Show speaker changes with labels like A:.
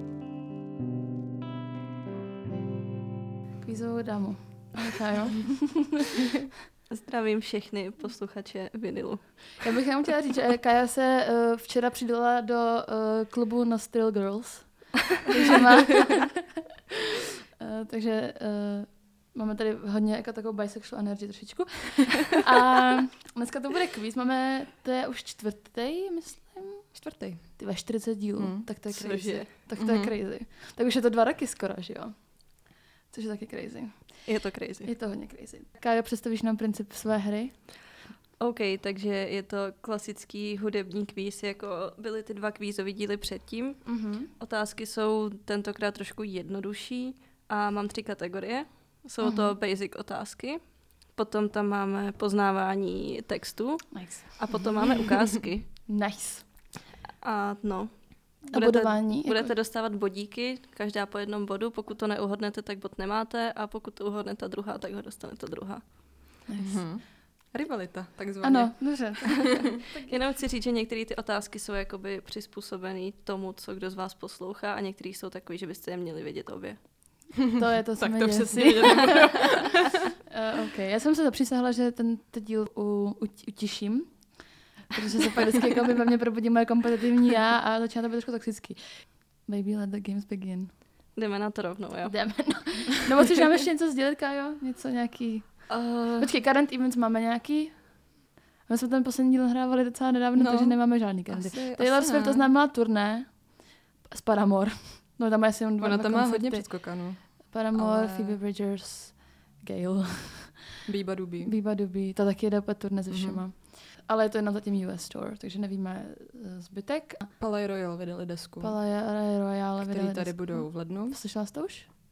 A: Kvízovou dámu. Ahoj, jo.
B: Zdravím všechny posluchače vinilu.
A: Já bych vám chtěla říct, že Kaja se eh, včera přidala do eh, klubu Nostril Girls. Takže, má, Eh, takže eh, máme tady hodně jako takovou bisexual energy trošičku. A dneska to bude quiz, máme, to je už čtvrtý, myslím,
C: Čtvrtý.
A: ty 40 dílů,
C: Hmm,
A: tak to je
B: cože.
A: crazy. Tak to je
C: Mhm.
A: crazy. Tak už je to dva roky skoro, že jo? Což je taky crazy.
B: Je to crazy.
A: Je to hodně crazy. Kájo, představíš nám princip své hry?
B: OK, takže je to klasický hudební kvíz, jako byly ty dva kvízový díly předtím.
A: Mhm.
B: Otázky jsou tentokrát trošku jednodušší a mám tři kategorie. Jsou to
A: Mhm.
B: basic otázky, potom tam máme poznávání textu
A: Nice.
B: a potom máme ukázky.
A: Nice. jako-
B: A no,
A: A
B: Budete-
A: bodování?
B: budete dostávat bodíky, každá po jednom bodu. Pokud to neuhodnete, tak bod nemáte a pokud to uhodne ta druhá, tak ho dostane ta druhá.
A: Nice.
C: Mhm. Rivalita, takzvaně.
A: Ano, dobře.
B: Jenom chci říct, že některé ty otázky jsou jakoby přizpůsobené tomu, co kdo z vás poslouchá a některé jsou takové, že byste je měli vědět obě.
A: To je to, co
C: Tak
A: jsme
C: to
A: děsí.
C: přesně vědět nebudu.
A: Eh, OK, já jsem se zapřísahala, že tento díl u, uti- utiším. Protože se pak vždycky jako by ve mně probudí moje kompetitivní já a začíná to být trošku toxický. Baby, let the games begin.
B: Jdeme na to rovnou, jo?
A: Jdeme. No, no chceš nám ještě něco sdělit, Kájo? Něco nějaký...
C: Eh.
B: Uh,
A: Počkej, current events máme nějaký? My jsme ten poslední díl nahrávali docela nedávno,
C: No.
A: no. takže nemáme žádný current event.
C: Asi,
A: Taylor
C: asi
A: Swift
C: ne.
A: oznámila turné s Paramore. No tam má asi jen dva
C: Ona
A: dva
C: tam má
A: koncerty.
C: hodně předskokanů.
A: Paramore,
C: ale-
A: Phoebe Bridgers, Gail,
C: Bíba dubí.
A: Biba Dubi, ta taky jde po turné
C: Mhm.
A: se všema. Ale je to jenom zatím US Tour, takže nevíme eh, zbytek.
C: Palais Royal vydali desku,
A: Palais Royale,
C: který
A: vydali
C: tady
A: desku.
C: budou v lednu.
A: Slyšela jsi to už?